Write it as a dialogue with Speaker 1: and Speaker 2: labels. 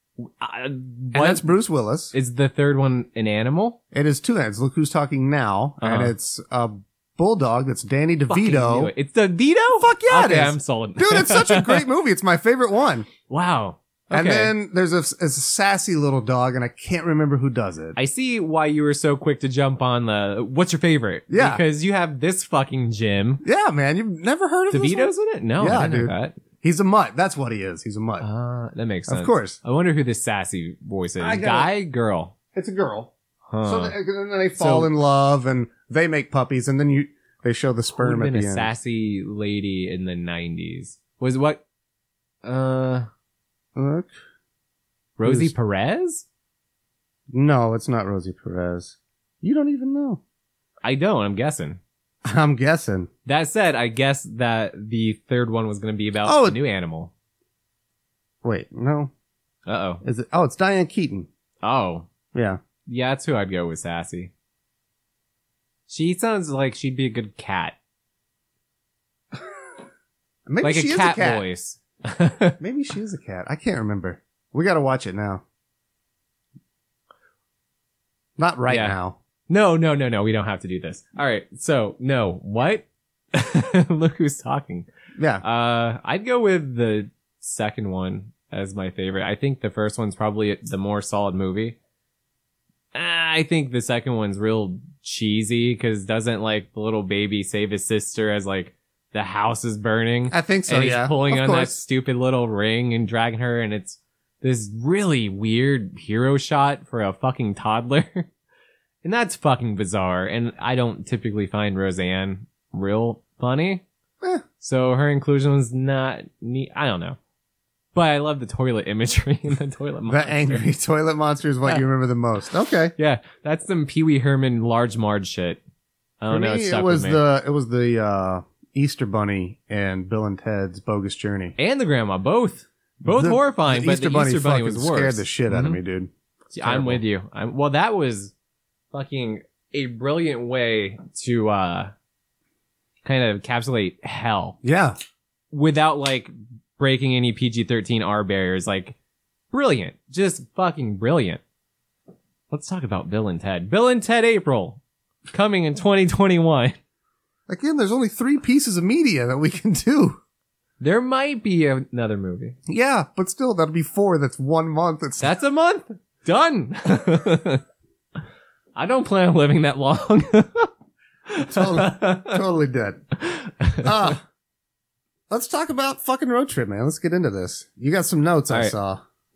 Speaker 1: Uh,
Speaker 2: And that's
Speaker 1: what
Speaker 2: Bruce Willis.
Speaker 1: is the third one? An animal?
Speaker 2: It is two hands. Look who's talking now. And
Speaker 1: Uh-huh.
Speaker 2: it's a bulldog that's Danny
Speaker 1: Fucking knew
Speaker 2: DeVito.
Speaker 1: it. It's the Vito?
Speaker 2: Fuck yeah, it
Speaker 1: okay,
Speaker 2: is.
Speaker 1: I'm sold.
Speaker 2: Dude, it's such a great movie. It's my favorite one.
Speaker 1: wow. Okay.
Speaker 2: And then there's a, a sassy little dog, and I can't remember who does it.
Speaker 1: I see why you were so quick to jump on the what's your favorite?
Speaker 2: Yeah.
Speaker 1: Because you have this fucking Jim.
Speaker 2: yeah, man. You've never heard of this one?
Speaker 1: DeVito's in it? No,
Speaker 2: Yeah,
Speaker 1: I didn't
Speaker 2: dude.
Speaker 1: know that.
Speaker 2: He's a mutt. That's what he is. He's a mutt.
Speaker 1: Uh, that makes sense.
Speaker 2: of course.
Speaker 1: I wonder who this sassy voice is.
Speaker 2: I gotta-
Speaker 1: Guy, girl.
Speaker 2: It's a girl.
Speaker 1: Huh.
Speaker 2: So they, and then they fall
Speaker 1: Uh. So-
Speaker 2: in love, and they make puppies, and then you they show the
Speaker 1: Who would've
Speaker 2: sperm at
Speaker 1: been
Speaker 2: the
Speaker 1: a
Speaker 2: end.
Speaker 1: sassy lady in the 90s. Was what? Uh,
Speaker 2: Look.
Speaker 1: Rosie
Speaker 2: Who's-
Speaker 1: Perez?
Speaker 2: No, it's not Rosie Perez. You don't even know.
Speaker 1: I don't, I'm guessing.
Speaker 2: I'm guessing.
Speaker 1: That said, I guess that the third one was going to be about
Speaker 2: Oh,
Speaker 1: a
Speaker 2: it-
Speaker 1: new animal.
Speaker 2: Wait, no.
Speaker 1: Uh
Speaker 2: Is it? Oh, it's Diane Keaton.
Speaker 1: oh. Oh.
Speaker 2: Yeah.
Speaker 1: Yeah, that's who I'd go with, Sassy. She sounds like she'd be a good cat.
Speaker 2: Maybe
Speaker 1: like
Speaker 2: she
Speaker 1: a
Speaker 2: is
Speaker 1: cat,
Speaker 2: a cat.
Speaker 1: voice.
Speaker 2: Maybe she is a cat. I can't remember. We got to watch it now. Not right
Speaker 1: Yeah.
Speaker 2: now.
Speaker 1: No, no, no, no. We don't have to do this. All right. So, no. What? Look who's talking.
Speaker 2: Yeah.
Speaker 1: Uh, I'd go with the second one as my favorite. I think the first one's probably the more solid movie. Uh, I think the second one's real cheesy because doesn't like the little baby save his sister as like the house is burning.
Speaker 2: I think so,
Speaker 1: and he's
Speaker 2: yeah.
Speaker 1: pulling
Speaker 2: of
Speaker 1: on that
Speaker 2: course.
Speaker 1: stupid little ring and dragging her, and it's this really weird hero shot for a fucking toddler, and that's fucking bizarre. And I don't typically find Roseanne real funny,
Speaker 2: Eh.
Speaker 1: so her inclusion was not neat. I don't know, but I love the toilet imagery and the toilet.
Speaker 2: The
Speaker 1: monster.
Speaker 2: angry toilet monster is what
Speaker 1: Yeah.
Speaker 2: you remember the most. Okay.
Speaker 1: Yeah, that's some Pee Wee Herman large marge shit. I
Speaker 2: For
Speaker 1: don't know.
Speaker 2: me,
Speaker 1: Oh, it stuck
Speaker 2: it was
Speaker 1: with me.
Speaker 2: the it was the uh, Easter Bunny and Bill and Ted's Bogus Journey.
Speaker 1: and the grandma both. Both
Speaker 2: The-
Speaker 1: horrifying,
Speaker 2: the
Speaker 1: but
Speaker 2: Easter
Speaker 1: the
Speaker 2: Bunny
Speaker 1: Easter Bunny
Speaker 2: fucking
Speaker 1: was worse.
Speaker 2: scared the shit out
Speaker 1: Mhm.
Speaker 2: of me, dude.
Speaker 1: See, I'm
Speaker 2: terrible.
Speaker 1: with you. I'm, well, that was fucking a brilliant way to uh, kind of encapsulate hell
Speaker 2: Yeah.
Speaker 1: without like breaking any PG-13 R barriers. Like, brilliant, just fucking brilliant. Let's talk about Bill and Ted. Bill and Ted April coming in 2021.
Speaker 2: Again, there's only three pieces of media that we can do.
Speaker 1: There might be another movie.
Speaker 2: Yeah, but still, that'll be four. That's one month. It's
Speaker 1: That's a month done. I don't plan on living that long.
Speaker 2: Totally. totally dead. Uh, let's talk about fucking road trip, man. Let's get into this. You got some notes
Speaker 1: All
Speaker 2: I
Speaker 1: right.
Speaker 2: saw.